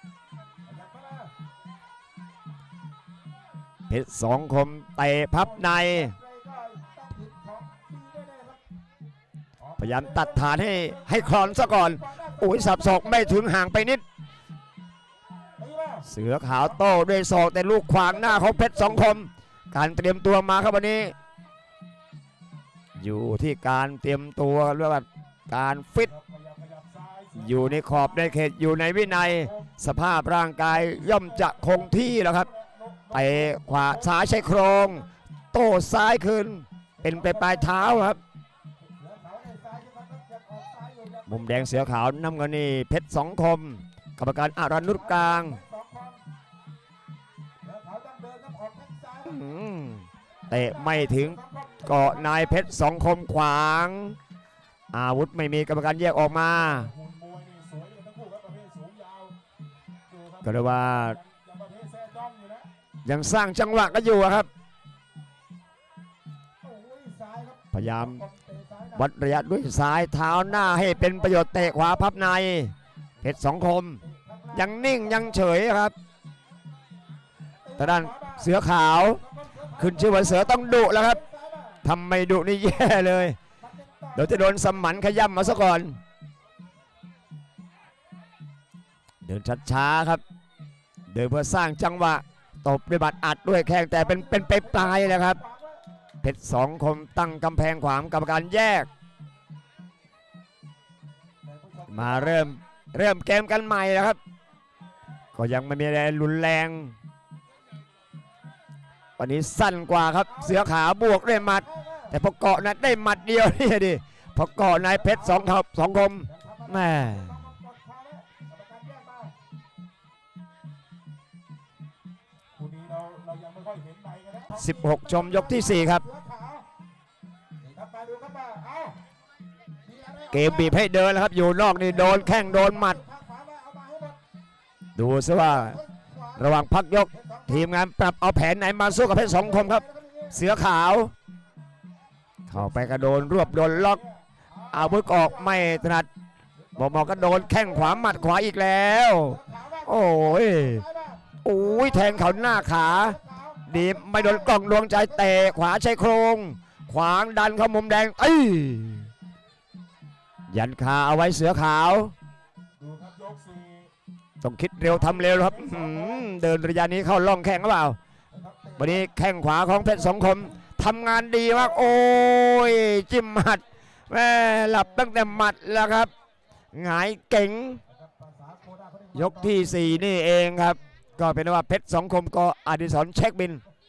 เพชรสองคมเตะพับใน พยายามตัดฐานให้ให้คลอนซะก่อนอุ้ยสับศอกไม่ถึงห่างไปนิด เสือขาวโต้ด้วยศอกแต่ลูกขวางหน้าของเพชรสองคม การเตรียมตัวมาครับวันนี้ อยู่ที่การเตรียมตัวเรียกว่าการฟิต อยู่ในขอบในเขตอยู่ในวินัย สภาพร่างกายย่อมจะคงที่แล้วครับเตะขวาซ้ายใช้โครง โต้ซ้ายคืนเป็นไปปลายเท้าครับ มุมแดงเสือขาวน้ำเงินนี่เพชรสองคม กรรมการอารันนุชกลางเตะไม่ถึง เกาะนายเพชรสองคมขวาง อาวุธไม่มีกรรมการแยกออกมา ก็เรียกว่า ยังสร้างจังหวะกันอยู่ครับ พยายามวัดระยะด้วยซ้ายเท้าหน้าให้เป็นประโยชน์เตะขวาพับใน เพชรสองคม ยังนิ่งยังเฉยครับแต่ด้านเสือขาว ขึ้นชื่อว่าเสือต้องดุแล้วครับ ทำไม่ดุนี่แย่เลย เดี๋ยวจะโดนสมันขย่ำมาซะก่อน เดินช้าๆครับ เดินเพื่อสร้างจังหวะตบด้วยบัตรอัดด้วยแข้งแต่เป็นเป็นไปปลายเลยครับ เพชรสองคมตั้งกำแพงขวางกรรมการแยก มาเริ่มเริ่มเกมกันใหม่แล้วครับ ก็ยังไม่มีอะไรรุนแรง วันนี้สั้นกว่าครับ เสือขาบวกด้วยหมัด แต่พอเกาะนั้นได้หมัดเดียวนี่ดิพอเกาะนายเพชรสองทับสองคมแม่คู่นี้เราเรายังไม่ค่อยเห็นในกันนะ16ชมยกที่สี่ครับ เกมบีบให้เดินแล้วครับ อยู่นอกนี่โดนแข้งโดนหมัด ดูซะว่า ระหว่างพักยกทีมงานปรับเอาแผนไหนมาสู้กับเพชรสองคมครับ เสือขาว เข้าไปกระโดนรวบโดนล็อก อาวุธออกไม่ถนัดบอกบอกก็โดนแข้งขวาหมัดขวาอีกแล้ว โอ้ยโอ้ยแทงเขาหน้าขา ดีไม่โดนกล่องดวงใจเตะขวาใช้โครง ขวางดันเข้ามุมแดงเอ้ยยันคาเอาไว้เสือขาว ต้องคิดเร็วทำเร็วครับเดินระยะนี้เข้าล่องแข้งหรือเปล่า วันนี้แข้งขวาของเพชรสองคมทำงานดีมากโอ้ยจิ้มหมัดแม่หลับตั้งแต่หมัดแล้วครับหงายเก๋งยกที่ 4 นี่เองครับ ก็เป็นว่าเพชรสองคมก็อดิศรเช็คบิน